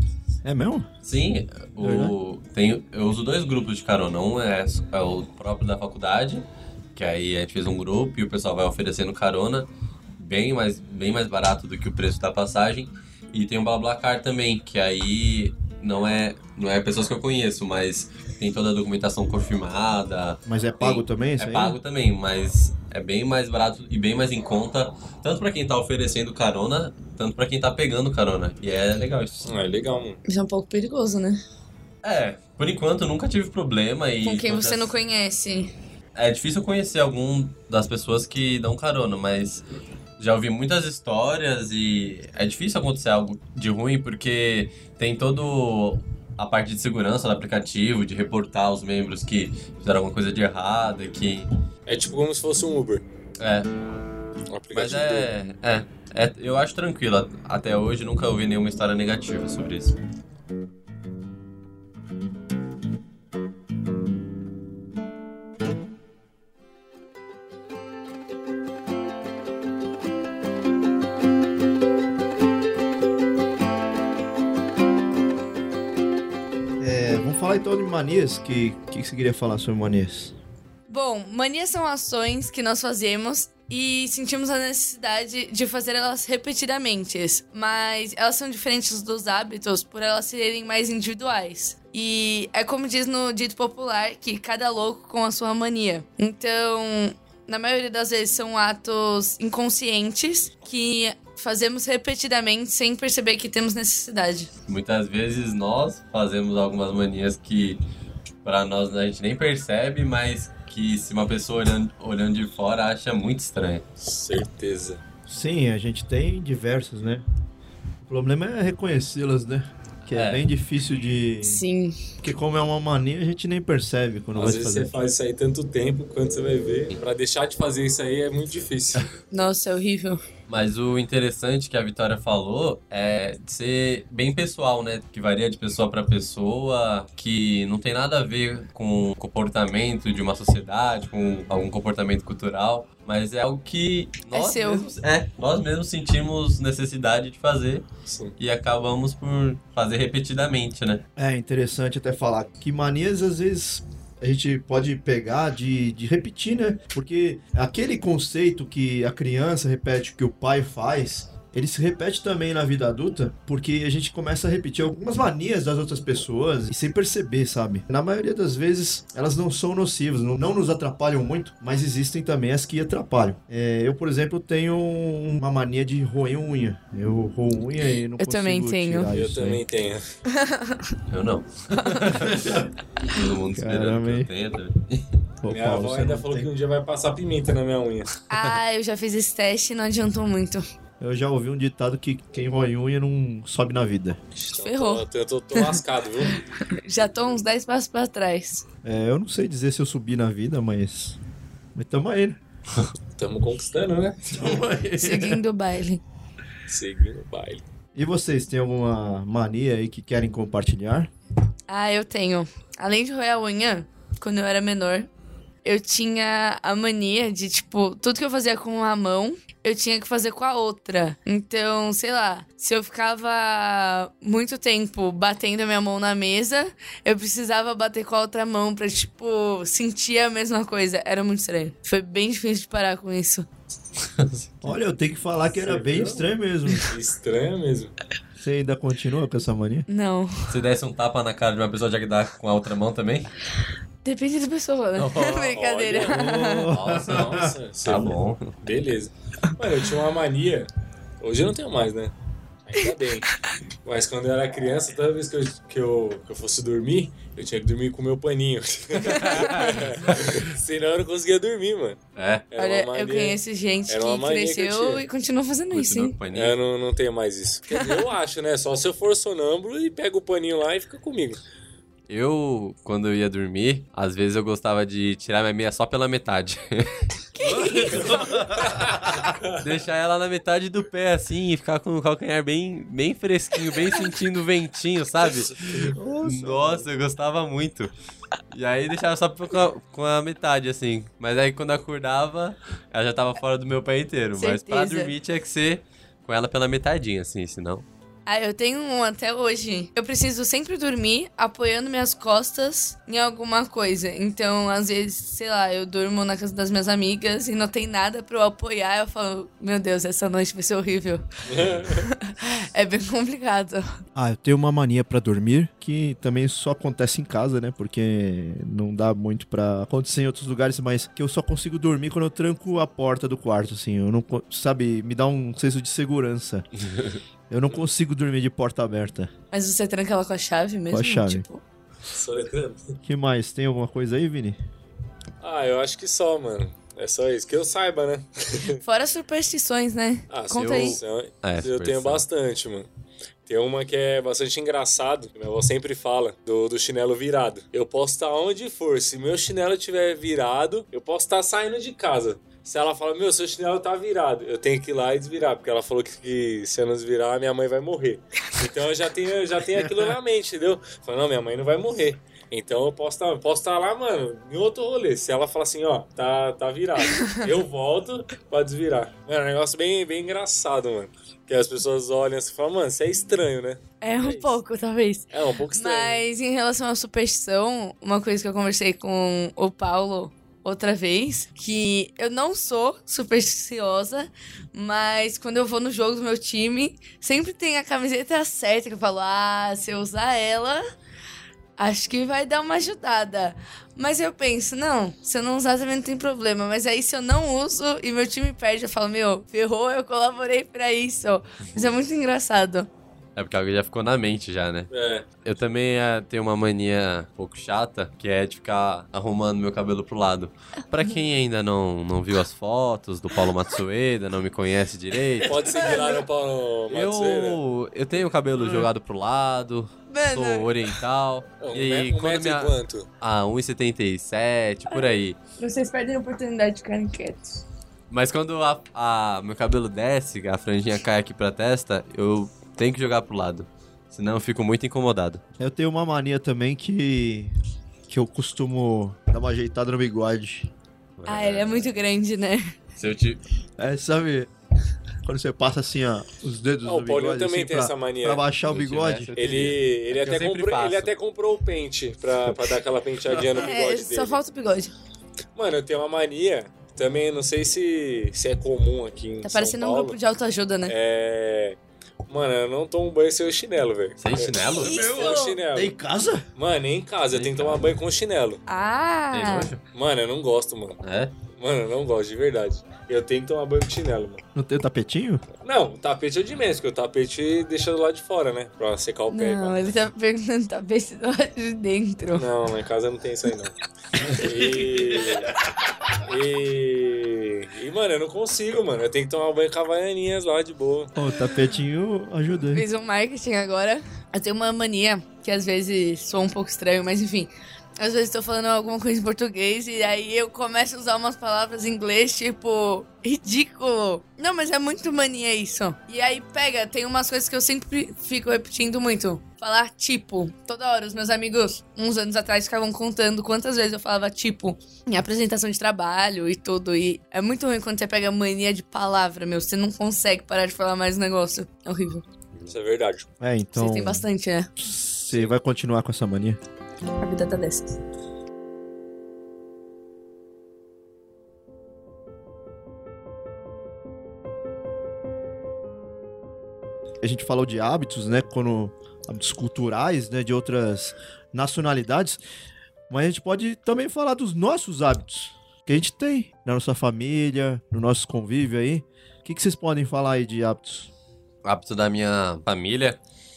É mesmo? Sim, o, tem, eu uso dois grupos de carona. Um é, é o próprio da faculdade, que aí a gente fez um grupo e o pessoal vai oferecendo carona, bem mais, bem mais barato do que o preço da passagem. E tem o Blablacar também, que aí não é, não é pessoas que eu conheço, mas tem toda a documentação confirmada. Mas é pago também isso É aí? pago também, mas é bem mais barato e bem mais em conta, tanto pra quem tá oferecendo carona, tanto pra quem tá pegando carona. E é legal isso. Ah, é legal, mano. Isso é um pouco perigoso, né? É, por enquanto eu nunca tive problema e. Com quem você não conhece. conhece. É difícil conhecer algum das pessoas que dão carona, mas já ouvi muitas histórias e é difícil acontecer algo de ruim porque tem todo a parte de segurança do aplicativo, de reportar os membros que fizeram alguma coisa de errada, que. É tipo como se fosse um Uber. É, Um mas aplicativo dele. é. É. é eu acho tranquilo. Até hoje nunca ouvi nenhuma história negativa sobre isso. É, vamos falar então de manias, que o que, que você queria falar sobre manias? Bom, manias são ações que nós fazemos e sentimos a necessidade de fazer elas repetidamente, mas elas são diferentes dos hábitos por elas serem mais individuais. E é como diz no dito popular que cada louco com a sua mania. Então, na maioria das vezes são atos inconscientes que fazemos repetidamente sem perceber que temos necessidade. Muitas vezes nós fazemos algumas manias que pra nós né, a gente nem percebe, mas que se uma pessoa olhando, olhando de fora acha muito estranho. Certeza. Sim, a gente tem diversas, né? O problema é reconhecê-las, né? Que é, É. bem difícil de. Sim. Porque como é uma mania, a gente nem percebe quando Às vai vezes fazer. você faz isso aí tanto tempo, quando você vai ver. Pra deixar de fazer isso aí é muito difícil. Nossa, é horrível. Mas o interessante que a Vitória falou é de ser bem pessoal, né? Que varia de pessoa pra pessoa, que não tem nada a ver com o comportamento de uma sociedade, com algum comportamento cultural, mas é algo que nós seu. mesmos, é, nós mesmos sentimos necessidade de fazer Sim. e acabamos por fazer repetidamente, né? É interessante até falar que manias às vezes a gente pode pegar de, de repetir, né? Porque aquele conceito que a criança repete que o pai faz, ele se repete também na vida adulta, porque a gente começa a repetir algumas manias das outras pessoas e sem perceber, sabe? Na maioria das vezes elas não são nocivas, não, não nos atrapalham muito, mas existem também as que atrapalham. É, eu, por exemplo, tenho uma mania de roer unha. Eu roo unha e não Eu também consigo tenho. tirar Eu Tá, isso aí. também tenho. Eu não. Todo mundo esperando Caramba, que hein? eu tenha. também. Ô, Minha Paulo, avó você ainda não falou tem- que um dia vai passar pimenta na minha unha. Ah, eu já fiz esse teste e não adiantou muito. Eu já ouvi um ditado que quem rói unha não sobe na vida. Então, Ferrou. Tô, tô, tô, tô lascado, viu? Já tô uns 10 passos pra trás. É, eu não sei dizer se eu subi na vida, mas. Mas tamo aí, né? Tamo conquistando, né? Tamo aí. Seguindo o baile. Seguindo o baile. E vocês, têm alguma mania aí que querem compartilhar? Ah, eu tenho. Além de roer a unha, quando eu era menor, eu tinha a mania de, tipo, tudo que eu fazia com uma mão, eu tinha que fazer com a outra. Então, sei lá, se eu ficava muito tempo batendo a minha mão na mesa, eu precisava bater com a outra mão pra, tipo, sentir a mesma coisa. Era muito estranho. Foi bem difícil de parar com isso. Olha, eu tenho que falar que era Você bem viu? estranho mesmo. Estranho mesmo. Você ainda continua com essa mania? Não. Se desse um tapa na cara de uma pessoa, já que dá com a outra mão também? Depende da pessoa, né? Oh, Brincadeira. Nossa, Nossa, você- Tá bom. Beleza. Mano, eu tinha uma mania. Hoje eu não tenho mais, né? Ainda bem. Mas quando eu era criança, toda vez que eu, que eu, que eu fosse dormir, eu tinha que dormir com o meu paninho. Senão eu não conseguia dormir, mano. É. Era Olha, uma mania. eu conheço gente era uma que mania que eu cresceu tinha. e continua fazendo isso, Continua hein? com paninho. É, Eu não, não tenho mais isso. Quer dizer, eu acho, né? Só se eu for sonâmbulo e pega o paninho lá e fica comigo. Eu, quando eu ia dormir, às vezes eu gostava de tirar minha meia só pela metade. Deixar ela na metade do pé, assim, e ficar com o calcanhar bem, bem fresquinho, bem sentindo o ventinho, sabe? Nossa, eu gostava muito. E aí deixava só com a, com a metade, assim. Mas aí quando eu acordava, ela já tava fora do meu pé inteiro. Mas pra Certeza. dormir tinha que ser com ela pela metadinha, assim, senão. Ah, eu tenho um até hoje. Eu preciso sempre dormir apoiando minhas costas em alguma coisa. Então, às vezes, sei lá, eu durmo na casa das minhas amigas e não tem nada pra eu apoiar. Eu falo, meu Deus, essa noite vai ser horrível. é bem complicado. Ah, eu tenho uma mania pra dormir que também só acontece em casa, né? Porque não dá muito pra acontecer em outros lugares, mas que eu só consigo dormir quando eu tranco a porta do quarto, assim. Eu não, co- sabe, me dá um senso de segurança. Eu não consigo dormir de porta aberta. Mas você tranca ela com a chave mesmo? a chave. Tipo, Soletrando. Que mais? Tem alguma coisa aí, Vini? Ah, eu acho que só, mano. É só isso. Que eu saiba, né? fora as superstições, né? Ah, Conta aí. superstição- É, eu tenho superstição. bastante, mano. Tem uma que é bastante engraçado, que minha avó sempre fala, do, do chinelo virado. Eu posso estar onde for, se meu chinelo estiver virado, eu posso estar saindo de casa. Se ela fala, meu, seu chinelo tá virado, eu tenho que ir lá e desvirar, porque ela falou que, que se eu não desvirar, minha mãe vai morrer. Então eu já tenho, eu já tenho aquilo na mente, entendeu? Falei, não, minha mãe não vai morrer. Então eu posso estar, posso estar lá, mano, em outro rolê. Se ela falar assim, ó, tá, tá virado. Eu volto pra desvirar. Mano, é um negócio bem, bem engraçado, mano. Que as pessoas olham assim e falam, mano, você é estranho, né? É um isso. pouco, talvez. É um pouco estranho. Mas em relação à superstição, uma coisa que eu conversei com o Paulo outra vez, que eu não sou supersticiosa, mas quando eu vou no jogo do meu time, sempre tem a camiseta certa que eu falo, ah, se eu usar ela, acho que vai dar uma ajudada. Mas eu penso, não, se eu não usar também não tem problema. Mas aí se eu não uso e meu time perde, eu falo, meu, ferrou, eu colaborei pra isso. Mas é muito engraçado. É porque algo já ficou na mente já, né? É. Eu também eh, tenho uma mania um pouco chata, que é de ficar arrumando meu cabelo pro lado. Pra quem ainda não, não viu as fotos do Paulo Matsueda, não me conhece direito, É, Pode seguir lá no Paulo né? Matsueira. eu, eu tenho o cabelo jogado pro lado, sou Mano, oriental. Um, né? e me- um quando metro minha. e quanto? Ah, 1,77, por aí. vocês perdem a oportunidade de ficarem quietos. Mas quando a, a- meu cabelo desce, a franjinha cai aqui pra testa, eu tenho que jogar pro lado. Senão eu fico muito incomodado. Eu tenho uma mania também que. que eu costumo dar uma ajeitada no bigode. Ah, ele é muito grande, né? Se eu te. É, sabe? Quando você passa assim, ó, os dedos Ah, no o Paulinho bigode. também assim, tem pra, essa mania. pra baixar o Se eu bigode. tivesse, eu Ele, teria. ele, É que eu até sempre comprou, ele faço. até comprou o pente pra, pra dar aquela penteadinha no É, bigode só dele. falta o bigode. Tá Mano, eu tenho uma mania, também não sei se, se é comum aqui em Tá São parecendo um Paulo. grupo de autoajuda, né? É... Mano, eu não tomo banho sem o chinelo, velho. Sem chinelo? Que isso? Sem o chinelo. Tá Em casa? Mano, nem em casa, eu Nem tenho que em tomar casa. banho com o chinelo. Tem Ah! nojo? Mano, eu não gosto, mano. É? Mano, eu não gosto, de verdade. Eu tenho que tomar banho com chinelo, mano. Não tem o tapetinho? Não, o tapete é de menos, porque o tapete deixa do lado de fora, né? Pra secar o pé. e Não, ele tá perguntando talvez se lá de tal. dentro. Não, lá em casa não tem isso aí, não. E... e... E, mano, eu não consigo, mano. Eu tenho que tomar banho com havaianinhas lá, de boa. Ô, o tapetinho ajuda. Fiz um marketing agora. Eu tenho uma mania que às vezes soa um pouco estranho, mas enfim. Às vezes tô falando alguma coisa em português e aí eu começo a usar umas palavras em inglês, tipo, ridículo. Não, mas é muito mania isso. E aí pega, tem umas coisas que eu sempre fico repetindo muito. Falar tipo. Toda hora, os meus amigos, uns anos atrás, ficavam contando quantas vezes eu falava tipo em apresentação de trabalho e tudo. E é muito ruim quando você pega mania de palavra, meu. Você não consegue parar de falar mais o negócio. É horrível. Isso é verdade. É, então. Vocês têm bastante, né? Você vai continuar com essa mania? A vida tá dessas. A gente falou de hábitos, né? Quando. hábitos culturais, né? De outras nacionalidades. Mas a gente pode também falar dos nossos hábitos. Que a gente tem na nossa família, no nosso convívio aí. O que, que vocês podem falar aí de hábitos? hábito da minha família